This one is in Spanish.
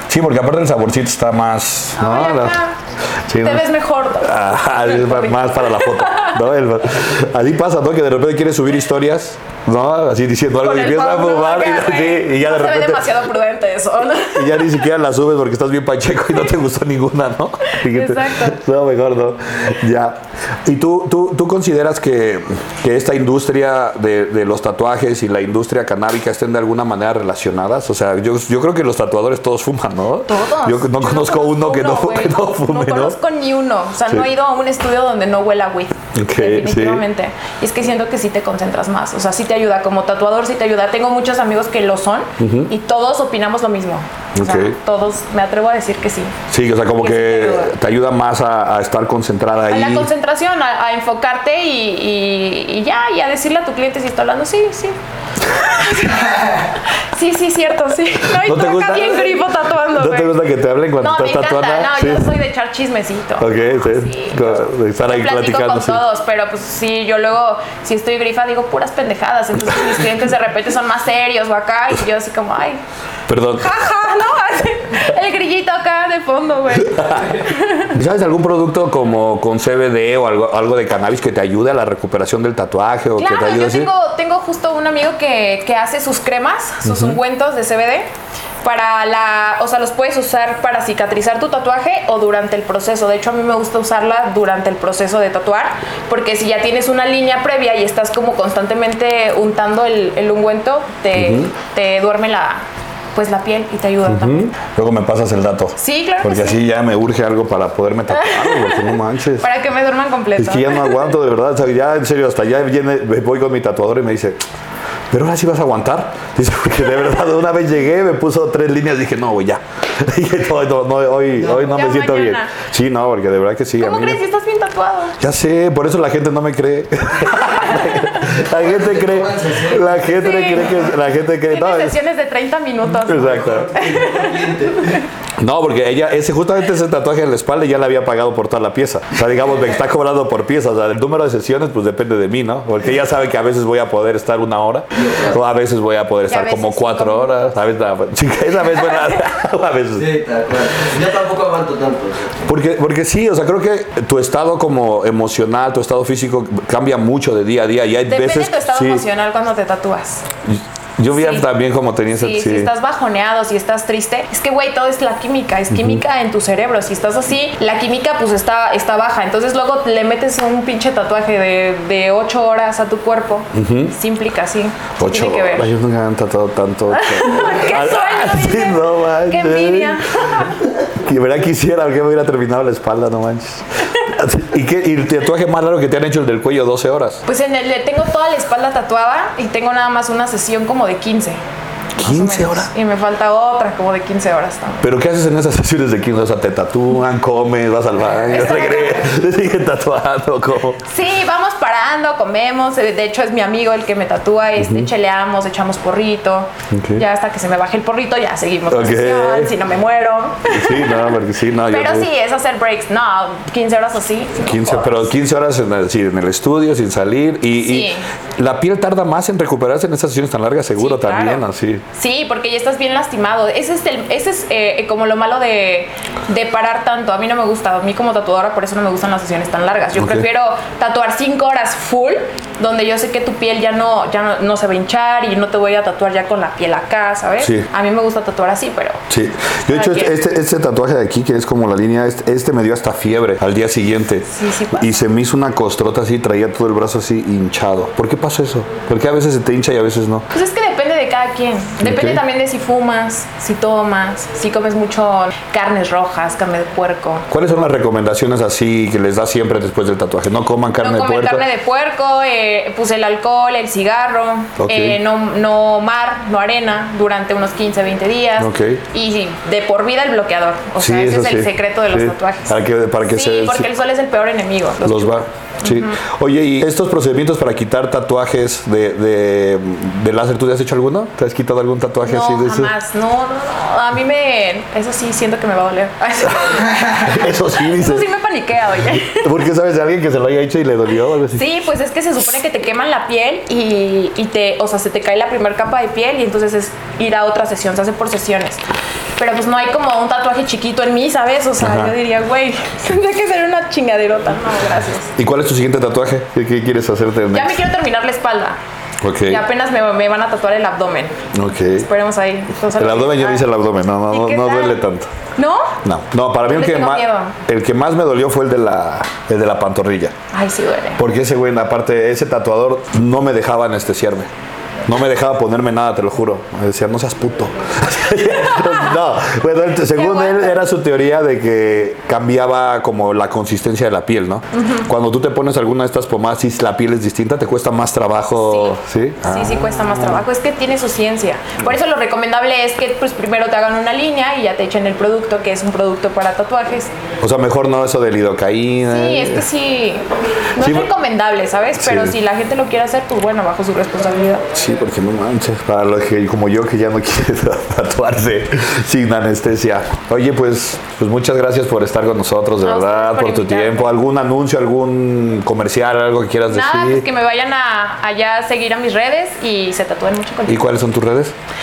Sí, porque aparte el saborcito está más. ¿no? Ay, La- acá. Sí, Te ¿no? ves mejor. Ajá, Ah, es pa- más para la foto. ¿no? El- así pasa, ¿no? Que de repente quieres subir historias, ¿no? Así diciendo algo Con y el empiezas a pavo, ¿no? fumar Acá, y, güey. sí, y ya No de Se ve repente. demasiado prudente eso. ¿no? Y ya ni siquiera la subes porque estás bien pacheco y no te gustó ninguna, ¿no? Fíjate. Exacto. No, mejor no. Ya. ¿Y tú, tú, tú consideras que, que esta industria de, de los tatuajes y la industria canábica estén de alguna manera relacionadas? O sea, yo, yo creo que los tatuadores todos fuman, ¿no? Todos. Yo no conozco uno que no, güey. que no fume, ¿no? conozco ni uno. O sea, Sí. no he ido a un estudio donde no huela weed. Ok, definitivamente. Y es que siento que sí te concentras más. O sea, sí te ayuda. Como tatuador, sí te ayuda. Tengo muchos amigos que lo son y todos opinamos lo mismo. O sea, Ok. todos, me atrevo a decir que sí. Sí, o sea, como Que que, sí te ayuda. te ayuda más a, a estar concentrada A la ahí. concentración, a, a enfocarte y, y- y ya, y a decirle a tu cliente si está hablando, sí, sí. sí, sí, cierto, sí. No, y ¿No tú te acá gusta? bien grifo tatuando, ¿No te güey. gusta que te hablen cuando No, me estás encanta, tatuando? no, Sí. yo soy de echar chismecito. Ok, sí. Sí, Co- de estar ahí platico platicando. con sí. todos, pero pues sí, yo luego, si estoy grifa, digo puras pendejadas. Entonces mis clientes de repente son más serios o acá, y yo así como, ay, Perdón. ajá, no, así, el grillito acá de fondo, güey. ¿Sabes algún producto como con CBD o algo, algo de cannabis que te ayude a la recuperación del tatuaje o que te Claro, ayude yo así? tengo, tengo justo un amigo que, que hace sus cremas, sus ungüentos de CBD. Para la, o sea, los puedes usar para cicatrizar tu tatuaje o durante el proceso. De hecho, a mí me gusta usarla durante el proceso de tatuar, porque si ya tienes una línea previa y estás como constantemente untando el, el ungüento, te, te duerme la, pues la piel y te ayuda también. Luego me pasas el dato. Sí, claro que Porque sí. así ya me urge algo para poderme tatuar, porque no manches. Para que me duerman completo. Es que ya no aguanto, de verdad. o sea, ya, en serio, hasta ya viene- voy con mi tatuador y me dice, pero ahora sí vas a aguantar. Dice, porque de verdad, una vez llegué, me puso tres líneas y dije, no, güey, ya. Dije, no, no, no, hoy, hoy no Ya me siento bien. mañana. Sí, no, porque de verdad que sí. a ¿Cómo mí me- crees si estás bien tatuado? ya sé, por eso la gente no me cree. la gente cree, la gente Sí. cree que, la gente cree, no, Pues, Tienes es- sesiones de 30 minutos. Exacto. No, porque ella, ese, justamente ese tatuaje en la espalda ya le había pagado por toda la pieza. O sea, digamos, me está cobrando por pieza. O sea, el número de sesiones, pues depende de mí, ¿no? Porque ella sabe que a veces voy a poder estar una hora, o a veces voy a poder Y a estar como veces cuatro cinco horas. A veces, nada- chica, esa vez, bueno, a veces. Sí, tal cual. Yo tampoco aguanto tanto. o sea. Porque, porque sí, o sea, creo que tu estado como emocional, tu estado físico cambia mucho de día a día. Y hay Depende veces. de tu estado sí, emocional cuando te tatúas. Yo vi Sí. también como tenía ese. Sí, si estás bajoneado, si estás triste, es que güey, todo es la química, es química en tu cerebro. Si estás así, la química pues está, está baja. Entonces luego le metes un pinche tatuaje de, de 8 horas a tu cuerpo. Sí implica, sí. Ocho. Tiene que ver. Ay, Yo nunca me han tratado tanto. ¡Qué Ah, sueño! sí, dice. no manches. ¡Qué envidia! Y verdad quisiera que me hubiera terminado la espalda, no manches. ¿Y, qué, y el tatuaje más largo que te han hecho el del cuello 12 horas? Pues en el, le tengo toda la espalda tatuada y tengo nada más una sesión como de 15. más o 15 menos. horas. Y me falta otra como de 15 horas también. ¿Pero qué haces en esas sesiones de 15? O sea, te tatúan, comes, vas al baño, regresas, te siguen tatuando, como. Sí, vamos parando, comemos. eh, De hecho, es mi amigo el que me tatúa. Este, Cheleamos, echamos porrito. Ok. Ya hasta que se me baje el porrito, ya seguimos. la Ok. sesión, si no me muero. Sí, no, porque sí, no. yo Pero no- sí, es hacer breaks. No, 15 horas así. no 15, jodas. pero 15 horas en el, sí, en el estudio, sin salir. Y, Sí. y la piel tarda más en recuperarse en esas sesiones tan largas, seguro Sí, claro. también, así. Sí, porque ya estás bien lastimado. Ese es, el- ese es eh, como lo malo de, de parar tanto. A mí no me gusta. A mí como tatuadora por eso no me gustan las sesiones tan largas. Yo Ok. prefiero tatuar cinco horas full, donde yo sé que tu piel ya no, ya no, no se va a hinchar y no te voy a tatuar ya con la piel acá, ¿sabes? Sí. A mí me gusta tatuar así, pero... Sí, yo he hecho Cada este, quien. este, este tatuaje de aquí, que es como la línea, este, este me dio hasta fiebre al día siguiente. Sí, sí pasa. Y se me hizo una costrota así, traía todo el brazo así hinchado. ¿Por qué pasa eso? Porque a veces se te hincha y a veces no. Pues es que depende de cada quien. Depende Ok. también de si fumas, si tomas, si comes mucho carnes rojas, carne de puerco. ¿Cuáles son las recomendaciones así que les da siempre después del tatuaje? No coman carne no de comer puerco. carne de puerco, eh, pues el alcohol, el cigarro, Ok. eh, no, no mar, no arena durante unos 15, 20 días. Ok. Y sí, de por vida el bloqueador. O sea, Sí, ese eso es el sí. secreto de los Sí, tatuajes. para que- para que sí, se- porque sí. el sol es el peor enemigo. Los- Los va. Sí. Oye, ¿y estos procedimientos para quitar tatuajes de, de, de láser, tú te has hecho alguno? ¿Te has quitado algún tatuaje no, así? de ese? jamás. No, no, no. A mí me. Eso sí, siento que me va a doler. Eso sí, Eso dices. sí me paniquea, oye. Porque sabes de alguien que se lo haya hecho y le dolió o algo así? Sí, pues es que se supone que te queman la piel y, y te, o sea, se te cae la primera capa de piel y entonces es ir a otra sesión, se hace por sesiones. Pero pues no hay como un tatuaje chiquito en mí, ¿sabes? O sea, Ajá. yo diría, güey, tendría que ser una chingaderota. No, gracias. ¿Y cuál es tu siguiente tatuaje? ¿Qué, qué quieres hacerte? Ya next? me quiero terminar la espalda Ok. y apenas me, me van a tatuar el abdomen. Ok. Esperemos ahí. Entonces, El abdomen, yo ah. me hice el abdomen, no, no, ¿Y no, qué no tal? duele tanto. ¿No? No, no, para mí el Le que, tengo más, miedo. el que más me dolió fue el de la, el de la pantorrilla. Ay, sí duele. Porque ese güey, aparte, ese tatuador no me dejaba anestesiarme. No me dejaba ponerme nada, te lo juro. Me decía, no seas puto. no, bueno, él- según él, aguanta. era su teoría de que cambiaba como la consistencia de la piel, ¿no? Cuando tú te pones alguna de estas pomadas y la piel es distinta, te cuesta más trabajo, ¿sí? Ah. Sí, sí, cuesta más trabajo. Es que tiene su ciencia. Por eso lo recomendable es que pues, primero te hagan una línea y ya te echen el producto, que es un producto para tatuajes. O sea, mejor no eso del lidocaína. Sí, es que sí. No Sí, es por- recomendable, ¿sabes? Pero Sí. si la gente lo quiere hacer, pues bueno, bajo su responsabilidad. Sí, porque no manches. Para los que, como yo, que ya no quiere tatuarse sin anestesia. Oye, pues, pues muchas gracias por estar con nosotros, de A ustedes verdad, por, por tu invitarme. tiempo. ¿Algún anuncio, algún comercial, algo que quieras Nada, decir? pues que me vayan a allá a seguir a mis redes y se tatúen mucho ¿Y conmigo. cuáles son tus redes?